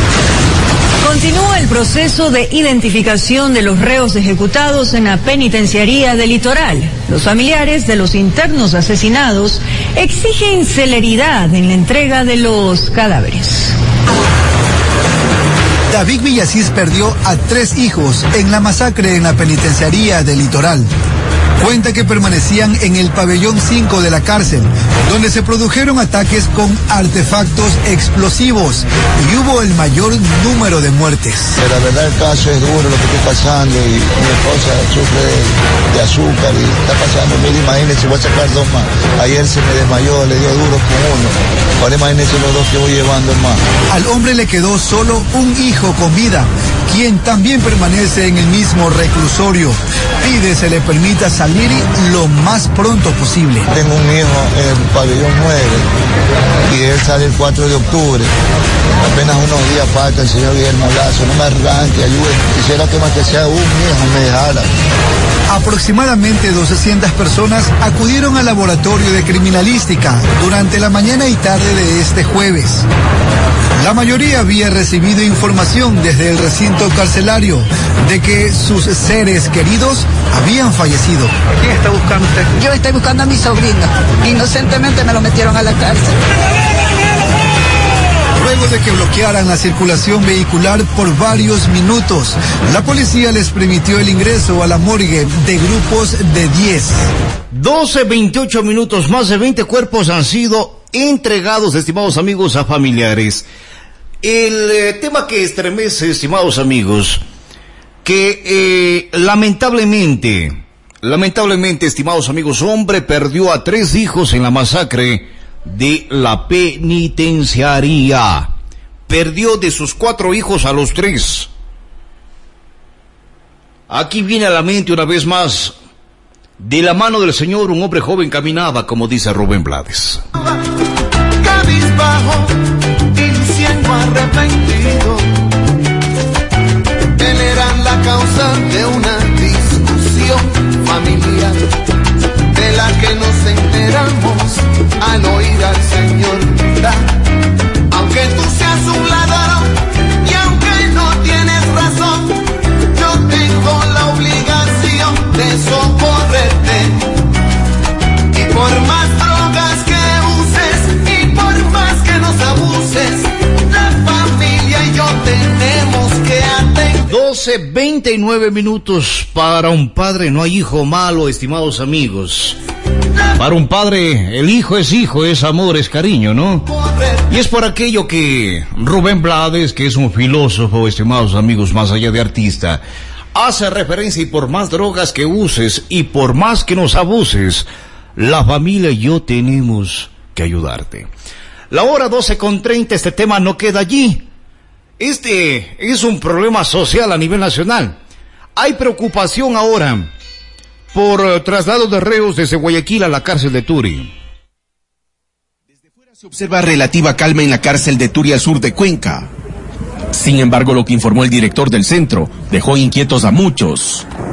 Continúa el proceso de identificación de los reos ejecutados en la penitenciaría del litoral. Los familiares de los internos asesinados exigen celeridad en la entrega de los cadáveres. David Villasís perdió a tres hijos en la masacre en la penitenciaría del litoral cuenta que permanecían en el pabellón 5 de la cárcel, donde se produjeron ataques con artefactos explosivos y hubo el mayor número de muertes. la verdad el caso es duro lo que está pasando y mi esposa sufre de, azúcar y está pasando, mire, imagínense, voy a sacar dos más. Ayer se me desmayó, le dio duro con uno. Ahora imagínense los dos que voy llevando más. Al hombre le quedó solo un hijo con vida, quien también permanece en el mismo reclusorio. Pide se le permita salir lo más pronto posible. Tengo un hijo en el pabellón 9 y él sale el 4 de octubre. Apenas unos días falta el señor Guillermo Lazo, no me arranque, ayude. Quisiera que más que sea un hijo me dejara. Aproximadamente 200 personas acudieron al laboratorio de criminalística durante la mañana y tarde de este jueves. La mayoría había recibido información desde el recinto carcelario de que sus seres queridos habían fallecido. ¿Quién está buscando usted? Yo estoy buscando a mi sobrino. Inocentemente me lo metieron a la cárcel. Luego de que bloquearan la circulación vehicular por varios minutos, la policía les permitió el ingreso a la morgue de grupos de 10. 12, 28 minutos, más de 20 cuerpos han sido entregados, estimados amigos, a familiares. El eh, tema que estremece, estimados amigos, que eh, lamentablemente, lamentablemente, estimados amigos, hombre perdió a tres hijos en la masacre de la penitenciaría. Perdió de sus cuatro hijos a los tres. Aquí viene a la mente una vez más, de la mano del Señor un hombre joven caminaba, como dice Rubén Blades. cabizbajo, arrepentido. Él era la causa de una al oír al Señor Aunque tú seas un ladrón y aunque no tienes razón, yo tengo la obligación de socorrerte. Y por más drogas que uses y por más que nos abuses, la familia y yo tenemos que atender. 12, 29 minutos para un padre, no hay hijo malo, estimados amigos. Para un padre, el hijo es hijo, es amor, es cariño, ¿no? Y es por aquello que Rubén Blades, que es un filósofo, estimados amigos, más allá de artista, hace referencia y por más drogas que uses y por más que nos abuses, la familia y yo tenemos que ayudarte. La hora 12 con 30, este tema no queda allí. Este es un problema social a nivel nacional. Hay preocupación ahora por eh, traslado de reos desde Guayaquil a la cárcel de Turi. Se observa relativa calma en la cárcel de Turi al sur de Cuenca. Sin embargo, lo que informó el director del centro dejó inquietos a muchos.